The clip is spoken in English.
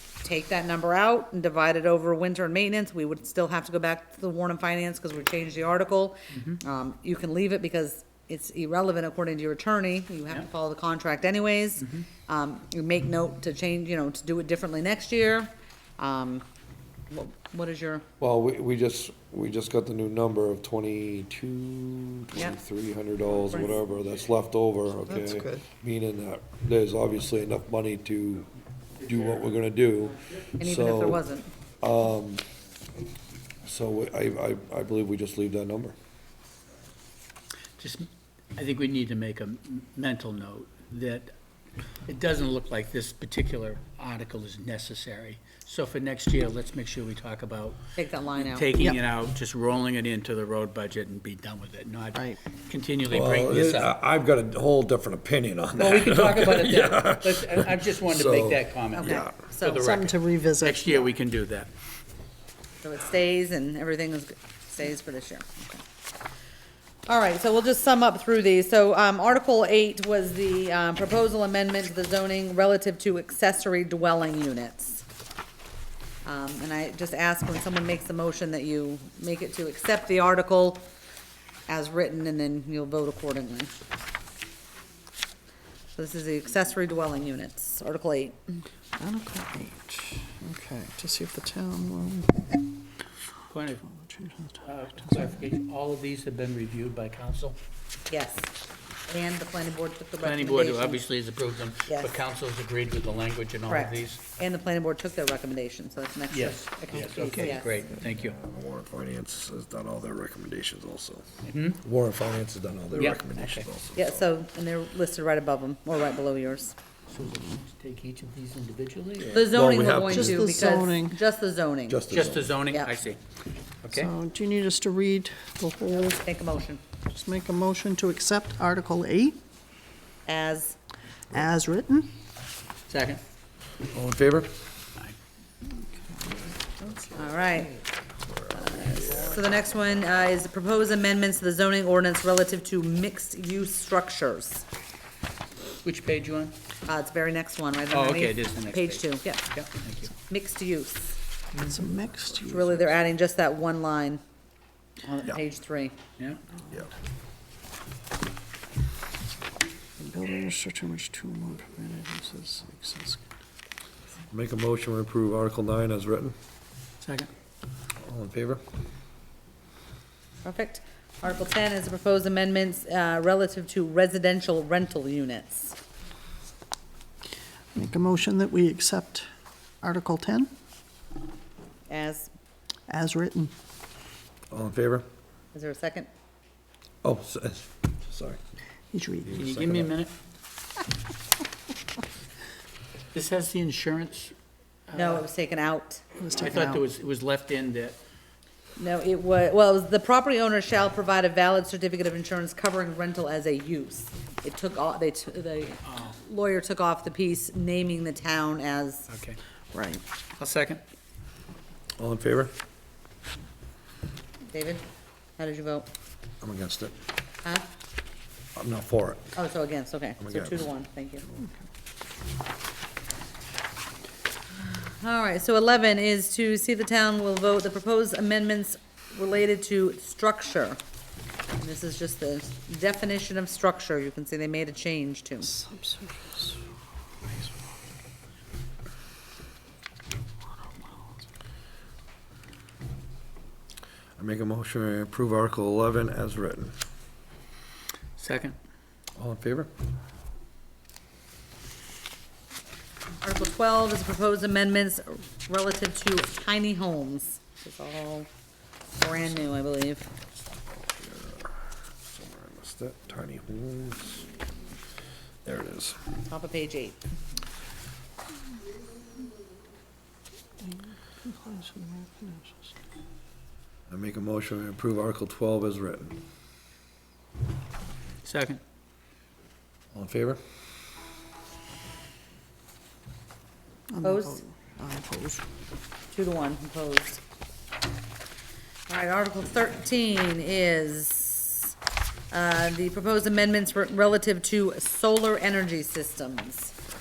take that number out and divide it over winter and maintenance, we would still have to go back to the warrant and finance, because we changed the article. Mm-hmm. Um, you can leave it because it's irrelevant according to your attorney, you have to follow the contract anyways. Mm-hmm. Um, you make note to change, you know, to do it differently next year, um, what, what is your, Well, we, we just, we just got the new number of twenty-two, Yep. twenty-three hundred dollars, Right. whatever, that's left over, okay? That's good. Meaning that there's obviously enough money to do what we're gonna do. and even if there So- wasn't, So I, I, I believe we just leave that number. Just, I think we need to make a m- mental note that it doesn't look like this particular article is necessary. So for next year, let's make sure we talk about take that line out. taking it out, just rolling it into the road budget and be done with it, not Right. continually bring this up. I've got a whole different opinion on Well, we can talk about it then, but I I just wanted to make So- that comment. Okay, For the so, Something record. to revisit. Next year, we can do that. so it stays and everything is, stays for this year, okay. All right, so we'll just sum up through these. So, um, Article eight was the, um, proposal amendment to the zoning relative to accessory dwelling units. Um, and I just ask when someone makes a motion that you make it to accept the article as written, and then you'll vote accordingly. So this is the accessory dwelling units, Article eight. Article eight, okay, to see if the town Point of will. uh, clarification, all of these have been reviewed by council? Yes, and the planning board took the Planning board recommendation. obviously has approved them, but Yes. council's agreed with the language and all of Correct, these? and the planning board took their recommendation, so that's next. Yes, next yes, piece, okay, yes. great, thank you. Warren Finance has done all their recommendations also. Warren Finance has done all their Yeah, recommendations okay. also. Yeah, so, and they're listed right above them, or right below yours. So we'll just take each of these individually? The zoning we we're have going to- to, Just the zoning. because, just the zoning. Just as Just the zoning, Yeah. I see. Okay, So do you need us to read the whole, Make a motion, just make a motion to accept Article eight as, as written? second. all in favor? all right. Uh, So the next one uh, is proposed amendments to the zoning ordinance relative to mixed-use structures. Which page you on? Uh, it's the very next one, right Oh, okay, underneath. it is the next Page page. two, yeah, Yeah, thank you. mixed use. It's a mixed use. Really, they're adding just that one line on Yeah. page three. Yeah, Yeah. Building restriction which two or more permitted uses exists. Make a motion to approve Article nine as written. second. All in favor? Perfect. Article ten is the proposed amendments uh, relative to residential rental units. Make a motion that we accept Article ten As, as written. All in favor? is there a second? Oh, s- sorry. He's reading. Can you give me a minute? This has the insurance? No, it was taken out. It was I taken thought out. there was, it was left in that, No, it was, well, it was, the property owner shall provide a valid certificate of insurance covering rental as a use. It took all, they, t- the lawyer took off the piece naming the town as, okay. Right. I'll second. All in favor? David, how did you vote? I'm against it. Huh? I'm not for it. Oh, so against, okay, I'm so two to against. one, thank you. All right, so eleven is to see if the town will vote the proposed amendments related to structure. And This is just the definition of structure, you can see they made a change to. Subsurface. I make a motion to approve Article eleven as written. Second. All in favor? Article twelve is proposed amendments relative to tiny homes. This is all brand new, I believe. Somewhere I missed it. Tiny homes. There it is. Top of page eight. Compliance with American National I make a motion to approve Article twelve as written. Second. All in favor? I'm not Opposed? voting. I oppose. Two to one, opposed. All right, Article thirteen is, uh, the proposed amendments re- relative to solar energy systems.